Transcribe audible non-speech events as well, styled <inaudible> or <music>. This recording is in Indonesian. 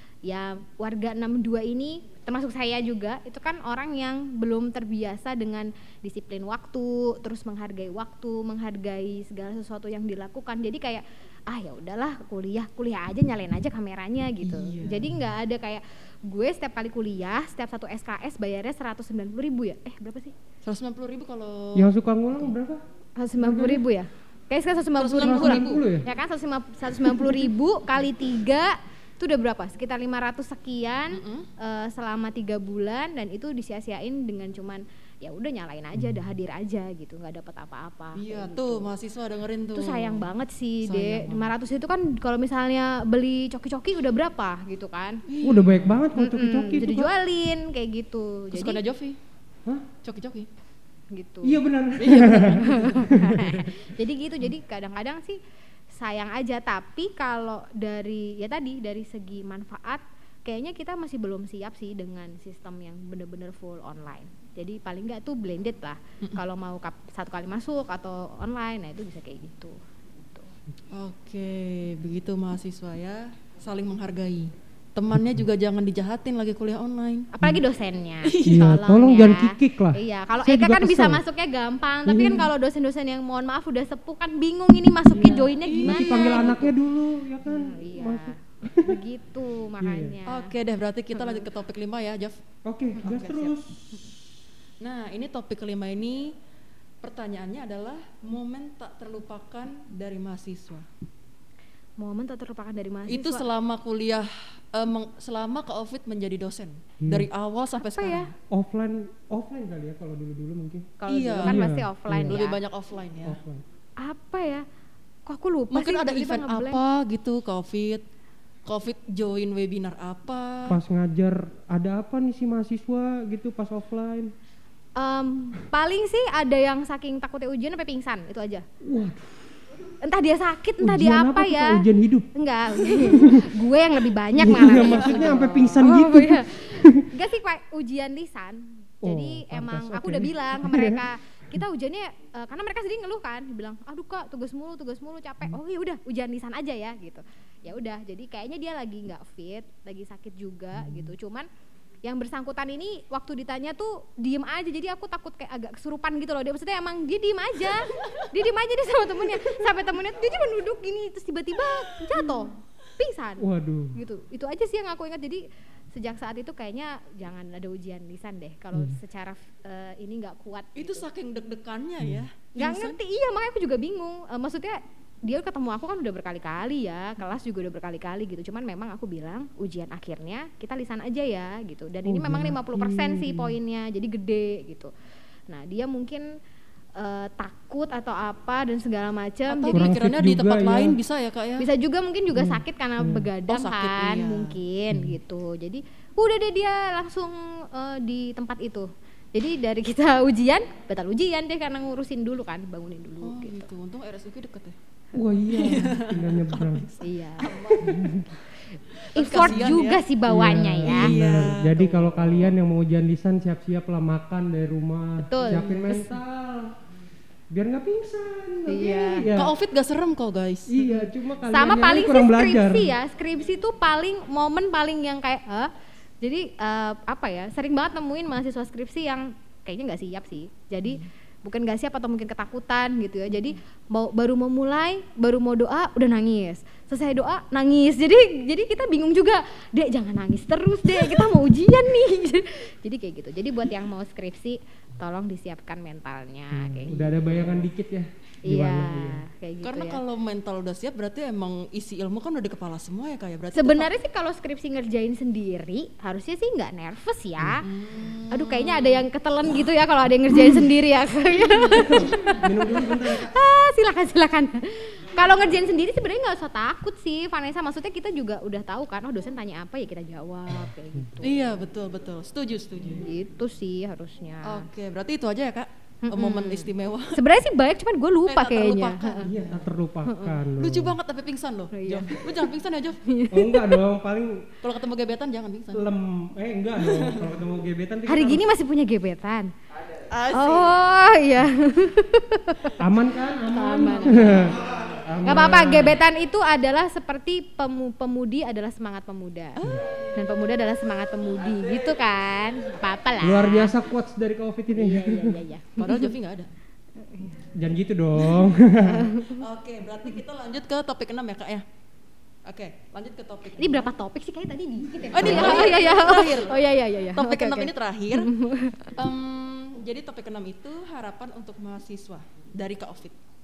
ya warga 62 ini termasuk saya juga itu kan orang yang belum terbiasa dengan disiplin waktu, terus menghargai waktu, menghargai segala sesuatu yang dilakukan. Jadi kayak ah ya udahlah kuliah kuliah aja nyalain aja kameranya gitu. Iya. Jadi nggak ada kayak gue setiap kali kuliah setiap satu SKS bayarnya 190 ribu ya? Eh berapa sih? 190 ribu kalau Yang suka ngulang berapa? 190 ribu ya? Kayak sekarang 150 ribu, 190 ya? ya kan 190 ribu kali tiga itu udah berapa? Sekitar 500 sekian Mm-mm. eh, selama tiga bulan dan itu disia-siain dengan cuman ya udah nyalain aja, udah hadir aja gitu, nggak dapat apa-apa. Iya kayak tuh gitu. mahasiswa dengerin tuh. Itu sayang banget sih, Sayang Dek. 500 itu kan kalau misalnya beli coki-coki udah berapa gitu kan? Udah banyak banget kalau coki-coki jadi jualin kayak gitu. Terus Jadi Jovi, Hah? coki-coki. gitu. Iya benar. <laughs> <laughs> jadi gitu jadi kadang-kadang sih sayang aja tapi kalau dari ya tadi dari segi manfaat kayaknya kita masih belum siap sih dengan sistem yang bener-bener full online jadi paling nggak tuh blended lah kalau mau kap- satu kali masuk atau online nah itu bisa kayak gitu Gitu. Oke, begitu mahasiswa ya, saling menghargai. Temannya juga jangan dijahatin lagi kuliah online. apalagi dosennya <laughs> Iya, tolong ya. jangan kikik lah. iya kalau Eka kan bisa kesel. masuknya gampang tapi kan Iya. kalau dosen-dosen yang mohon maaf udah sepuh kan bingung ini masukin joinnya gimana Masih panggil gitu. anaknya dulu ya kan. Nah, iya Masuk. begitu <laughs> makanya Oke deh, berarti kita lanjut ke topik kelima ya, Jaf. Oke, gas Oke, terus. Nah, ini topik kelima ini pertanyaannya adalah momen tak terlupakan dari mahasiswa. momen tak terlupakan dari mahasiswa Itu selama kuliah, eh, meng- selama ke Ovid menjadi dosen Hmm. dari awal sampai Apa sekarang. ya? Offline, offline kali ya kalau dulu-dulu mungkin. kalau Iya. dulu kan Iya, pasti offline iya. ya Lebih banyak offline ya. Offline. apa ya kok aku lupa Mungkin sih, ada event apa gitu Covid. Covid join webinar apa? Pas ngajar ada apa nih si mahasiswa gitu pas offline. Em, paling sih ada yang saking takutnya ujian sampai pingsan itu aja Wah, entah dia sakit entah ujian dia apa, Kak? ya Ujian hidup. enggak <laughs> gue yang lebih banyak Iya, malah maksudnya sampai pingsan Oh, gitu. iya. <laughs> enggak sih Pak, ujian lisan jadi Oh, pantas, emang aku oke. udah bilang ke <laughs> mereka kita ujiannya eh, karena mereka sendiri ngeluh kan bilang aduh kak tugas mulu tugas mulu capek oh ya udah ujian lisan aja ya gitu ya udah jadi kayaknya dia lagi nggak fit lagi sakit juga Hmm. gitu cuman yang bersangkutan ini waktu ditanya tuh diem aja jadi aku takut kayak agak kesurupan gitu loh dia maksudnya emang dia diem aja <laughs> dia diem aja dia sama temennya sampai temennya tuh dia cuma duduk gini terus tiba-tiba jatuh pingsan Waduh. gitu itu aja sih yang aku ingat jadi sejak saat itu kayaknya jangan ada ujian lisan deh kalau Hmm. secara eh, ini nggak kuat Itu gitu. saking deg-degannya Hmm. ya. nggak ngerti iya makanya aku juga bingung Eh, maksudnya dia ketemu aku kan udah berkali-kali ya kelas juga udah berkali-kali gitu cuman memang aku bilang ujian akhirnya kita lisan aja ya gitu dan ini Oh, memang ujian 50% sih akhir. poinnya jadi gede gitu nah dia mungkin eh, takut atau apa dan segala macam jadi pikirannya di tempat ya. lain bisa ya kak ya? bisa juga mungkin juga Hmm. sakit karena Hmm. begadang Oh, sakit, kan iya. mungkin gitu jadi udah deh dia langsung eh, di tempat itu jadi dari kita <laughs> ujian batal ujian deh karena ngurusin dulu kan bangunin dulu Oh gitu gitu. Untung RSUK deket ya. Wah iya, tinggal nyebrang. iya effort kasihan juga ya. sih bawanya Iya, ya Iya. Jadi kalau kalian yang mau ujian lisan siap-siap lah makan dari rumah. Betul. Siapin mental. biar nggak pingsan. Iya. Iya. Kak Ovid gak serem kok guys. Iya, cuma kalian sama yang paling sih belajar. skripsi ya skripsi tuh paling momen paling yang kayak Hah? jadi eh, apa ya sering banget nemuin mahasiswa skripsi yang kayaknya nggak siap sih jadi bukan nggak siap atau mungkin ketakutan gitu ya. Jadi mau baru mau mulai baru mau doa udah nangis. Selesai doa nangis. Jadi jadi kita bingung juga dek jangan nangis terus dek. Kita mau ujian nih. <laughs> Jadi kayak gitu. Jadi buat yang mau skripsi tolong disiapkan mentalnya Hmm, kayak udah ada bayangan dikit ya. Iya kayak gitu Karena ya. kalau mental udah siap berarti emang isi ilmu kan udah di kepala semua ya kayak berarti itu Sebenarnya sih kalau skripsi ngerjain sendiri harusnya sih nggak nervous ya. Hmm. Aduh kayaknya ada yang ketelen gitu ya kalau ada yang ngerjain <laughs> sendiri ya. Minum dulu bentar ya. Kak. ah, silakan silakan. Kalau ngerjain sendiri sebenarnya nggak usah takut sih Vanessa. Maksudnya kita juga udah tahu kan, oh dosen tanya apa ya kita jawab kayak gitu. Iya betul betul. Setuju setuju. Itu sih harusnya. Oke, berarti itu aja ya kak. Momen istimewa. Sebenarnya sih banyak, cuman gue lupa Eh, tak kayaknya. terlupakan. Iya, tak terlupakan. loh. Lucu banget tapi pingsan loh. Iya. Jov. Lu jangan pingsan ya Jov. <laughs> Oh enggak dong, paling Kalau ketemu gebetan jangan pingsan. lem. Eh enggak dong, kalau ketemu gebetan Hari gini masih punya gebetan. Asik. Oh iya. aman kan? Aman. Aman. Aman. <laughs> Gak apa-apa, gebetan itu adalah seperti pemu- pemudi adalah semangat pemuda. Dan pemuda adalah semangat pemudi, gitu kan? Apa-apa lah. Luar biasa quotes dari Covid ini. Iya, iya, iya, iya. Padahal Jovi nggak ada. Jangan gitu dong. <laughs> Oke, berarti kita lanjut ke topik 6 ya kak ya. Oke, lanjut ke topik. Ini berapa topik sih? Kayak tadi dikit ya. Oh, ini iya, terakhir. iya, iya. Terakhir. Oh iya, iya, iya. iya. Topik Oke, 6 oke. ini terakhir. <laughs> Em, jadi topik 6 itu harapan untuk mahasiswa dari Kak Ovid.